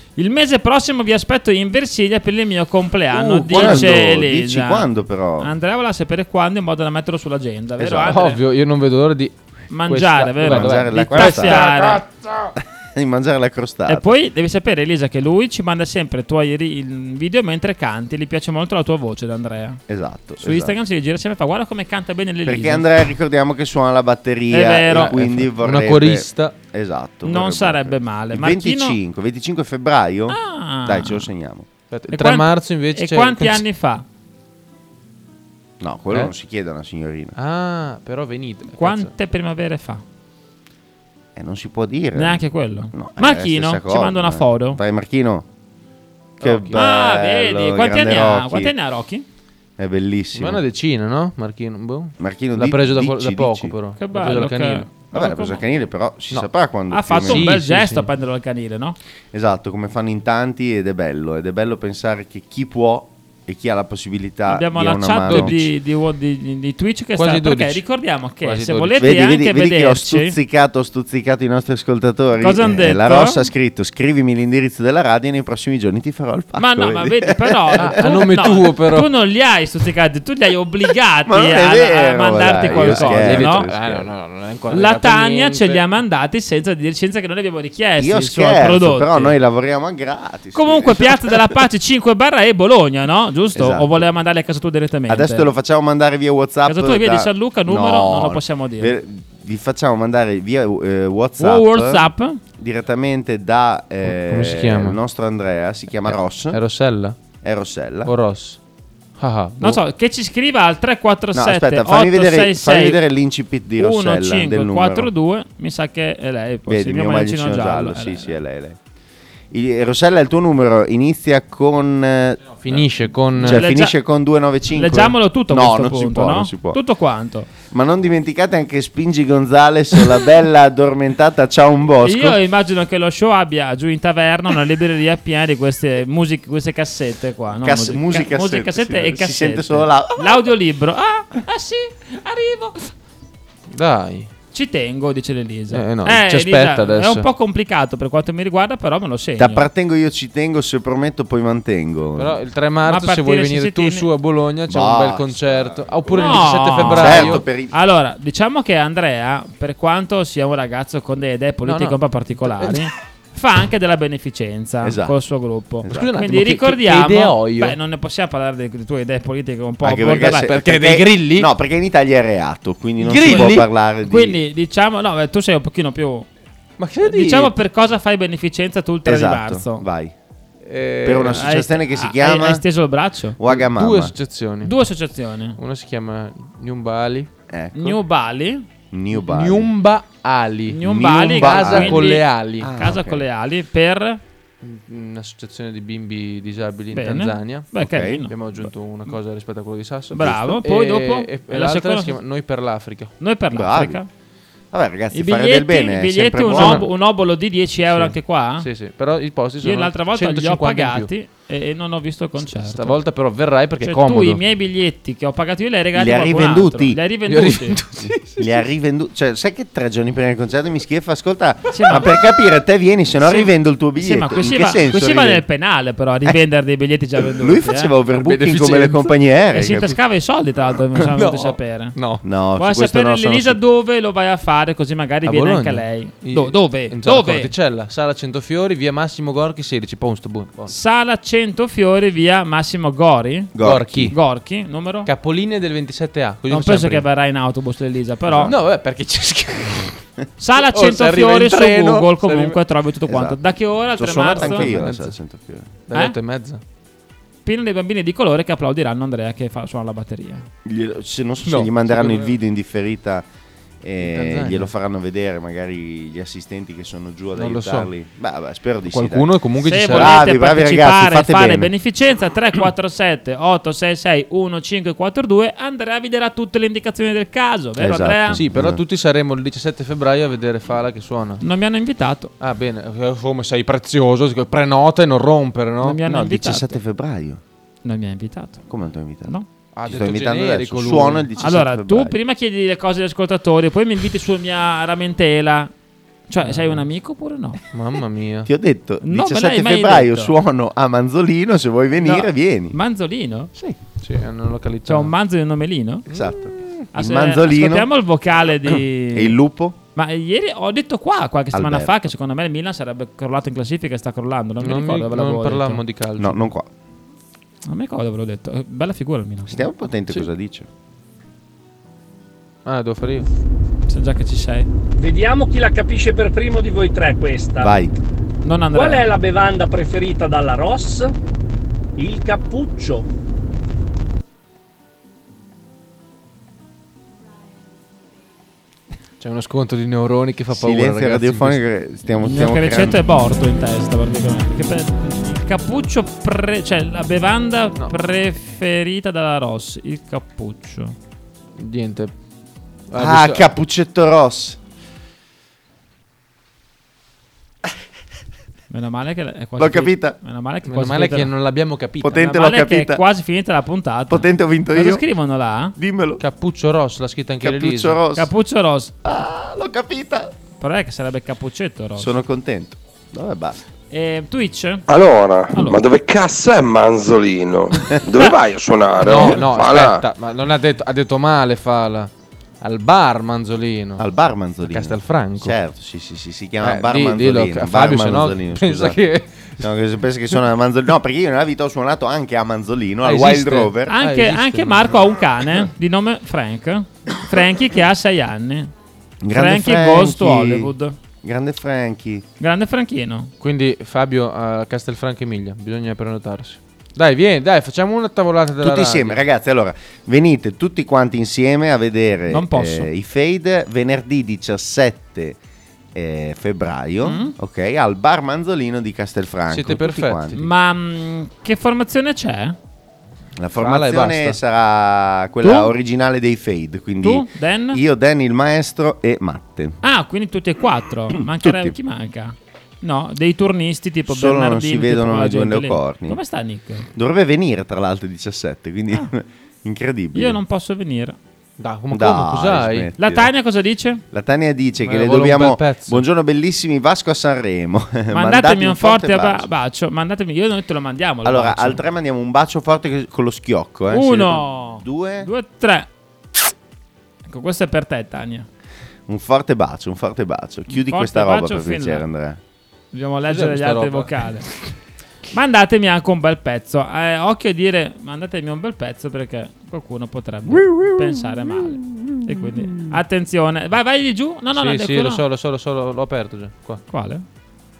Il mese prossimo vi aspetto in Versilia per il mio compleanno. Uh, quando? dice Elisa. Dici quando però? Andrea voleva sapere quando in modo da metterlo sull'agenda, vero? Esatto. Andre? Ovvio, io non vedo l'ora di Mangiare, vero? Guarda, Mangiare guarda, la Di crostata. tassiare. Di mangiare la crostata. E poi devi sapere, Elisa, che lui ci manda sempre i tuoi ri- il video mentre canti. Gli piace molto la tua voce, da Andrea. Su Esatto. esatto. Instagram si gira sempre e fa guarda come canta bene l'Elisa. Perché Andrea ricordiamo che suona la batteria È vero. e quindi Eh, una vorrebbe corista. Esatto. Non vorrebbe- sarebbe male. Il Marchino- 25, 25 febbraio? Ah. Dai, ce lo segniamo. Aspetta, E il 3 quan- marzo invece E c'è- quanti anni fa? No, quello Eh? non si chiede a una signorina. Ah, però venite. Cazzo. Quante primavere fa? Eh, non si può dire. Neanche quello. No, eh, è la Marchino, stessa ci cosa. Eh. manda una foto. Vai Marchino. Che bello. ah, vedi, quanti anni, grande ha? Rocky. quanti anni ha Rocky? È bellissimo. Ma una decina, no? Marchino, boh. Marchino L'ha di- preso da, po- dici, da poco, dici. però. Che L'ha preso bello, dal canile. che- Vabbè, la cosa canile però si No. saprà quando... Ha più o fatto un meno- bel Sì, sì, gesto sì. a prenderlo al canile, no? Esatto, come fanno in tanti ed è bello. Ed è bello pensare che chi può e chi ha la possibilità Abbiamo dia la Ah, una chat mano. di, di- di- di Twitch che Quasi sta perché 12. ricordiamo che Quasi se 12. volete Vedi, anche vedi, vedi che ho vederci stuzzicato, ho stuzzicato i nostri ascoltatori. Cosa han Eh, La detto? Rossa ha scritto: scrivimi l'indirizzo della radio e nei prossimi giorni ti farò il pacco. ma no, ma vedi, però a nome no, tuo, però. tu non li hai stuzzicati, tu li hai obbligati Ma non è a, a vero, mandarti dai, io qualcosa, scherzo, no? io Ah, no, no, non è ancora La arrivato Tania niente. ce li ha mandati senza dirci senza che noi abbiamo richiesti Io i suoi scherzo, prodotti. però noi lavoriamo a gratis. Comunque, Piazza della Pace 5 barra e Bologna, no? Giusto? Esatto. O voleva mandarli a casa tua direttamente? Adesso te lo facciamo mandare via WhatsApp. Casa tua e via da- di San Luca, numero No, non lo possiamo dire. per- Vi facciamo mandare via eh, WhatsApp, O WhatsApp? direttamente da eh, Come si chiama? il nostro Andrea. Si Eh, chiama Ross. È Eh, Rossella? È Rossella. O Ross? Ah, ah, boh. Non so, che ci scriva al 347 No, aspetta, fammi vedere, fammi vedere l'incipit di Rossella del numero. 1542, mi sa che è lei, poi Vedi, sì, il mio mio maglioncino maglioncino giallo. giallo. Eh, Sì, eh. sì, è lei. lei. Il- Rossella, il tuo numero inizia con. eh, boh. Finisce con... Cioè, leggia- finisce con 295. Leggiamolo tutto a no, questo non si punto, può, no? non si può. Tutto quanto. Ma non dimenticate anche Spingi Gonzales, la bella addormentata Ciao un bosco. Io immagino che lo show abbia giù in taverna una libreria piena di queste, music- queste cassette qua. No? Cas- Musica- musicassette, musicassette sì, e si cassette. sente solo la- l'audiolibro. Ah, ah sì, arrivo. Dai. Ci tengo, dice l'Elisa. Eh, no, ci aspetta adesso. È un po' complicato per quanto mi riguarda, però me lo Ti segno. appartengo io ci tengo, se prometto poi mantengo. Però il 3 3 marzo, Ma se vuoi partire se venire si tu tiene- su a Bologna, c'è un Basta. bel concerto. Ah, Oppure il No. 17 Certo, febbraio. Allora, diciamo che Andrea, per quanto sia un ragazzo con delle idee politiche No, no. un po' particolari, fa anche della beneficenza Esatto. col suo gruppo. Ma scusa un attimo, Quindi che- ricordiamo, che idee ho io? beh, non ne possiamo parlare delle delle tue idee politiche un po' Anche perché, borderline. se- grilli? No, perché in Italia è reato, quindi non si Grilli? può parlare di... Quindi diciamo, no, beh, tu sei un pochino più Ma Diciamo per cosa fai beneficenza tu il 3 Esatto, di marzo? vai. Per un'associazione hai- che si hai- chiama- Hai steso il braccio? Wagamama. Eh, Due associazioni. Due associazioni. Una si chiama New Bali. Ecco. New Bali. New Bali. Niumba Ali. Ah, Niombali, Casa quindi- con le ali. casa con le ali per Un'associazione di bimbi disabili Bene. in Tanzania. Beh, carino. Abbiamo aggiunto una cosa rispetto a quello di Sasso. Bravo, giusto? poi E- dopo? E, E la la seconda seconda- si chiama Noi per l'Africa. Noi per Bravi. l'Africa. Vabbè, ragazzi, I fare biglietti, del bene i è biglietti sempre un, buono. ob- un obolo di 10 euro Sì. anche qua. eh? Sì, sì, però i posti sono Ah. Io l'altra volta li ho 150 in più. pagati e e non ho visto il concerto. Stavolta però verrai perché Cioè, è comodo. tu i miei biglietti che ho pagato io li hai regalati Li a ha qualcun rivenduti. altro. Li hai Li ha rivenduti. Li ha rivenduti. Cioè, sai che tre giorni prima del concerto mi schifa? Ascolta, Sì, ma ma- per capire, te vieni, se no Sì. rivendo il tuo biglietto. Eh Sì, ma questi In che va, senso questi va rivendi? nel penale, però, a rivendere dei biglietti già venduti. Lui faceva eh. overbooking come le compagnie aeree. E si capito? intascava i soldi, tra l'altro, non siamo venuti a sapere. No, no, Vuoi su questo sapere no, sono l'Elisa dove lo vai a fare, così magari A viene Bologna. anche lei. I- Do- dove? in zona Dove? Corticella, Sala Centofiori, via Massimo Gorchi 16. Posto. bu- bu- Sala 100 Fiori via Massimo Gori. Gorchi. Gorchi, numero? Capoline del 27A. Così non facciamo penso che prima. verrà in autobus l'Elisa, però. No, vabbè, perché c'è scritto. Sala Oh, 100 se arriva Fiori in Esatto. su treno, Google se arriva- comunque trovi tutto quanto. Da che ora? Al Ci ho 3 suonato marzo? anche io, Mezzo. sa, sento più. Dalle Eh? 8 e mezza. Pieno dei bambini di colore che applaudiranno Andrea che fa, suona la batteria. Glielo- se non so No, se gli manderanno il secondo me- video in differita e Tanzania. glielo faranno vedere magari gli assistenti che sono giù ad Non lo so. aiutarli. Beh, vabbè, spero di sì. Qualcuno dai. comunque Se volete Bravi, bravi ragazzi, partecipare e fate fare bene. beneficenza 347 866 1542 Andrea vi darà tutte le indicazioni del caso, vero Andrea? Esatto, Sì, Eh. però tutti saremo il 17 febbraio a vedere Fala che suona. Non mi hanno invitato. Ah, bene, eh, come sei prezioso, dico, prenota e non rompere, no? Non mi hanno No, il invitato. 17 febbraio. Non mi ha invitato. Come non ti ho invitato? No. Ha Ti detto sto invitando generico adesso. lui. Suono il 17 allora, febbraio. tu prima chiedi le cose agli ascoltatori, poi mi inviti sulla mia ramentela. Cioè, Eh. sei un amico oppure no? Mamma mia. Ti ho detto, me l'hai 17 mai febbraio detto. suono a Manzolino, se vuoi venire No. Mm. vieni. Manzolino? Sì. Sì, eh, è una località. C'è un manzo di un nomelino? Esatto. Ah, Ah. Il se- Manzolino. Ascoltiamo il vocale di... E il lupo? Ma ieri ho detto qua, qualche settimana Alberto. fa, che secondo me il Milan sarebbe crollato in classifica e sta crollando. Non, mi Non mi- ricordo dove l'avevo non detto. parlammo di calcio. No, non qua. Non mi ricordo dove l'ho detto. Eh, Bella figura il Milan. Stiamo potente cosa dice. Ah, devo fare io. Se già che ci sei. Vediamo chi la capisce per primo di voi tre questa. Vai. Non Andrea. Qual è la bevanda preferita dalla Ross? Il cappuccio. C'è uno scontro di neuroni che fa paura. Silenzio ragazzi, in questo- radiofonico. Stiamo, Il stiamo mio creando- ricetto è morto in testa praticamente. Che pe- il cappuccio, pre- cioè la bevanda preferita dalla Ross. Il cappuccio. Niente. Ah, Adesso- Cappuccetto Ross. Meno male che è quasi L'ho fi- capita. Meno male che, è Meno quasi male finita che la- non l'abbiamo capita. Potente meno l'ho male Che capita. è quasi finita la puntata. Potente ho vinto Cosa io. scrivono là? Dimmelo. Cappuccio Ross, l'ha scritta anche Cappuccio Elisa. Ross. Cappuccio Ross. Ah, l'ho capita. Però è che sarebbe cappuccetto Ross. Sono contento. Vabbè, basta. Eh, Twitch? Allora, ma dove cazzo è Manzolino? Dove vai a suonare? No, oh? no, Fala. aspetta, ma non ha detto, ha detto male Fala. Al bar Manzolino. Al bar Manzolino. Ah. Castelfranco. Certo, sì, sì, sì, si chiama Eh, Bar di- dillo Manzolino. a Bar Fabio, se no Manzolino, pensa scusate. che- No, che se pensa che sono a Manzolino. No, perché io nella vita ho suonato anche a Manzolino, Ah, al esiste? Wild Rover. Anche, anche Marco ha un cane di nome Frank. Frankie che ha 6 anni. Frankie Goes to Hollywood. Grande Frankie. Grande Franchino. Quindi Fabio a Castelfranco Emilia, bisogna prenotarsi. Dai, vieni, dai, facciamo una tavolata della Tutti radio. insieme, ragazzi. Allora, venite tutti quanti insieme a vedere Non posso. eh, i fade venerdì 17 eh, febbraio, Mm. ok, al bar Manzolino di Castelfranco. Siete tutti perfetti. Mm. quanti. Ma mh, che formazione c'è? La Fala e formazione basta. sarà quella Tu? originale dei fade. Quindi Tu, Dan? io, Danny, il maestro e Matte. Ah, quindi tutti e quattro. Mancherà Tutti. chi manca? No, dei turnisti tipo Solo non Bernardini. si tipo vedono quella le due gente lì. leocorni. Come sta Nick? Ah. Dovrebbe venire tra l'altro il 17, quindi incredibile. Io non posso venire. Da, come, Dai, come, cos'hai? smettila. La Tania cosa dice? La Tania dice Ma che io le volevo un dobbiamo. bel pezzo. Buongiorno, bellissimi Vasco a Sanremo. Mandatemi un forte ba- bacio. bacio. Mandatemi, io noi te lo mandiamo. il Allora, bacio. al 3 mandiamo un bacio forte che- con lo schiocco. Eh. Uno, due, tre. Ecco, questo è per te, Tania. Sì, Un forte bacio, un forte bacio. Chiudi forte questa roba bacio per fin là. piacere, Andrea. Dobbiamo leggere gli questa altri roba? vocali. Mandatemi anche un bel pezzo. Eh, occhio a dire mandatemi un bel pezzo perché qualcuno potrebbe pensare male. E quindi attenzione. Vai, vai di giù. No, no, no, Ah. sì, di sì, quello- lo so, lo so, lo so, l'ho- l'ho aperto già. Qua. Quale?